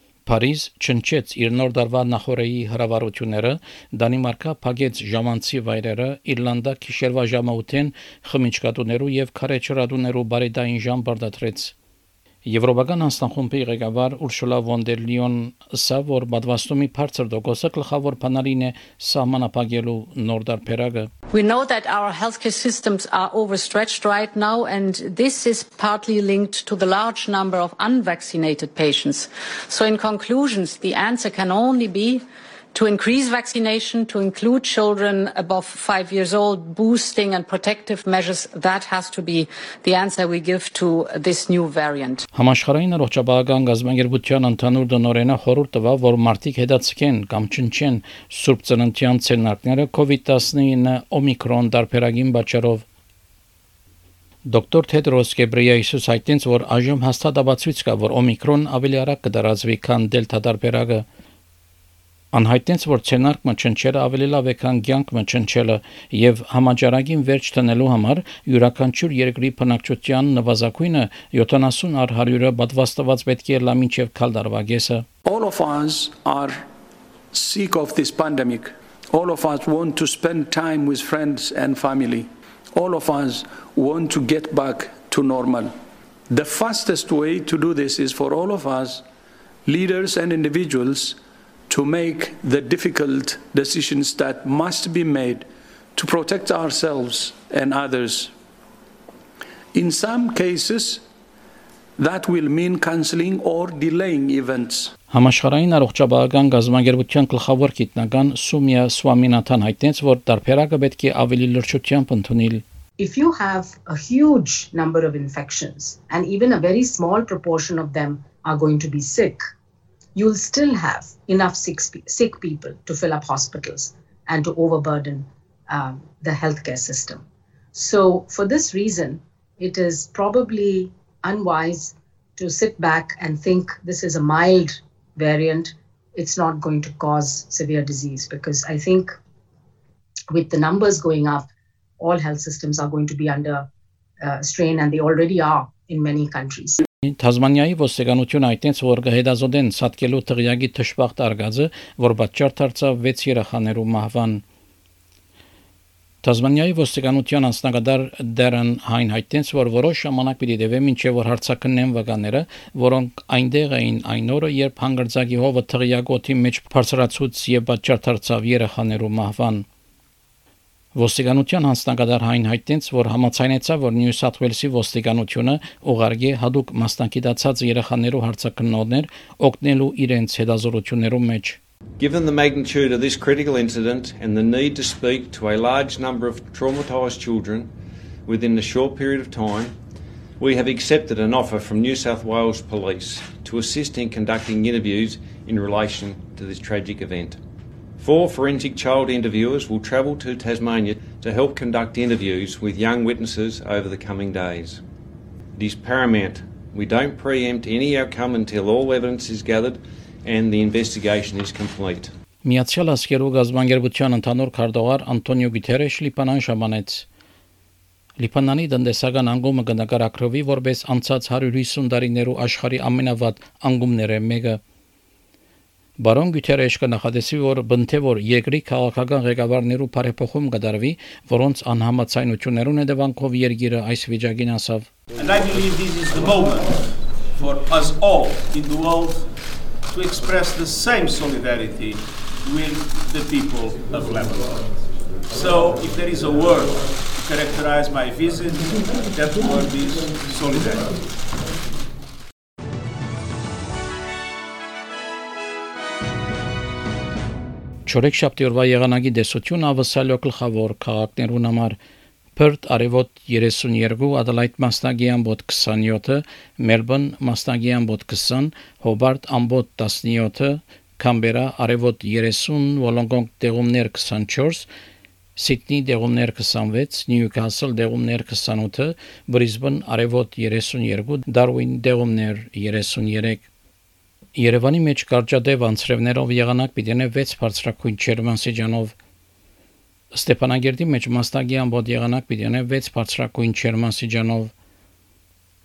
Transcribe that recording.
Փարիզ չնչեց իր նոր դարվա նախորեի հրավառությունները, Դանիմարկա փակեց ժամանցի վայրերը, Իռլանդա քիշերվա 8-ին խմիչքատուներու եւ քարե չրադուներու բարեդային ժամ բարդատրեց։ Եվրոպական անստանխումբի ղեկավար Ուրշուլա վոն դեր Լիոն ասա, որ բադվաստումի բարձր դոկոսը գլխավոր բանալին է սահմանապակելու նոր դարբերակը։ We know that our healthcare systems are overstretched right now, and this is partly linked to the large number of unvaccinated patients. So, in conclusions, the answer can only be to increase vaccination, to include children above five years old, boosting and protective measures, that has to be the answer we give to this new variant. Համաշխարհային առողջապահական գազագերբության ընդհանուր դնորենը խորհուրդ տվավ, որ մարտիկ հետացկեն կամ չնչեն սուրբ ծննդյան ցերնակները COVID-19 օմիկրոն դարբերագին պատճառով Դոկտոր Թեդրոս Գեբրեյեսուս հայտնեց, որ այժմ հաստատաբացույց կա, որ օմիկրոն ավելի արագ կդարածվի, քան դելտա տարբերակը։ Անհայտեց, որ ցենարկ մչնչելը ավելի լավ է, քան ցանկ մչնչելը, եւ համաճարակին վերջ տնելու համար յուրաքանչյուր երկրի բնակչության նվազագույնը 70 առ 100-ը պատվաստված պետք է լա մինչև քալդարվագեսը։ All of us are sick of this pandemic. All of us want to spend time with friends and family. All of us want to get back to normal. The fastest way to do this is for all of us, leaders and individuals, to make the difficult decisions that must be made to protect ourselves and others. In some cases, that will mean cancelling or delaying events. Համաշխարհային առողջապահական գազամագերության գլխավոր գիտնական Սումիա Սուամինաթան հայտնեց, որ դարբերակը պետք է ավելի լրջությամբ ընդունել if you have a huge number of infections and even a very small proportion of them are going to be sick, you'll still have enough sick, sick people to fill up hospitals and to overburden um, the healthcare system. So, for this reason, it is probably unwise to sit back and think this is a mild variant. It's not going to cause severe disease because I think with the numbers going up, all health systems are going to be under uh, strain and they already are in many countries. Թազմանիայի ոստիկանությունը այդտենց որ գհեդազոդեն սատկելու տղյակի թշվախտ արգածը, որ պատճառ դարձավ 6 երեխաներու մահվան։ Թազմանիայի ոստիկանության անձնագետար Դերեն Հայն հայտնեց, որ որոշ ժամանակ պիտի դեպի մինչև որ հարցակնեն վկաները, որոնք այնտեղ էին այն օրը, երբ հանգրձագի հովը տղյակոթի մեջ բարձրացուց եւ պատճառ դարձավ երեխաներու մահվան։ Ոստիկանության հանձնագետար Հայն հայտնեց, որ համաձայնեցավ, որ Նյու Սաթ Ուելսի ոստիկանությունը ուղարկի հadoop մասնակցած երեխաներու հարցակնողներ օգնելու իրենց հետազոտություններու մեջ։ Given the magnitude of this critical incident and the need to speak to a large number of traumatised children within a short period of time, we have accepted an offer from New South Wales Police to assist in conducting interviews in relation to this tragic event. Four forensic child interviewers will travel to Tasmania to help conduct interviews with young witnesses over the coming days. It is paramount we don't preempt any outcome until all evidence is gathered and the investigation is complete. Միացյալ Աշխարհի գազբանգերության ընդհանուր քարտուղար Անտոնիո Գուտերեշ Լիբանան ժամանեց Լիբանանի տնտեսական անկումը կնկարագրվի որպես անցած 150 տարիներու աշխարհի ամենավատ անկումները մեկը Բարոն Գյուտերեշ կնախադեսի, որ բնթե որ երկրի քաղաքական ղեկավարներու բարեփոխում կդարվի, որոնց անհամաձայնություններուն հետևանքով երկիրը այս վիճակին ասավ. And I believe this is the moment for us all in the world to express the same solidarity with the people of Lebanon. So if there is a word to characterize my visit, that word is solidarity. Չորեքշաբթի օրվա եղանակի դեսություն ավսալյո գլխավոր քաղաքներուն համար Perth արևոտ 32, Adelaide մասնագի ամբոտ 27, Melbourne մասնագի ամբոտ 20, Hobart ամբոտ 17, Canberra արևոտ 30, Wollongong դեղումներ 24, Sydney դեղումներ 26, Newcastle դեղումներ 28, Brisbane արևոտ 32, Darwin դեղումներ 33 Երևանի մեջ կարճադև անցրևներով եղանակ պիտի ունե 6 բարձրակույն Չերմանսիջանով։ Ստեփանագերդի մեջ մաստագի ամբոտ եղանակ պիտի ունե 6 բարձրակույն Չերմանսիջանով։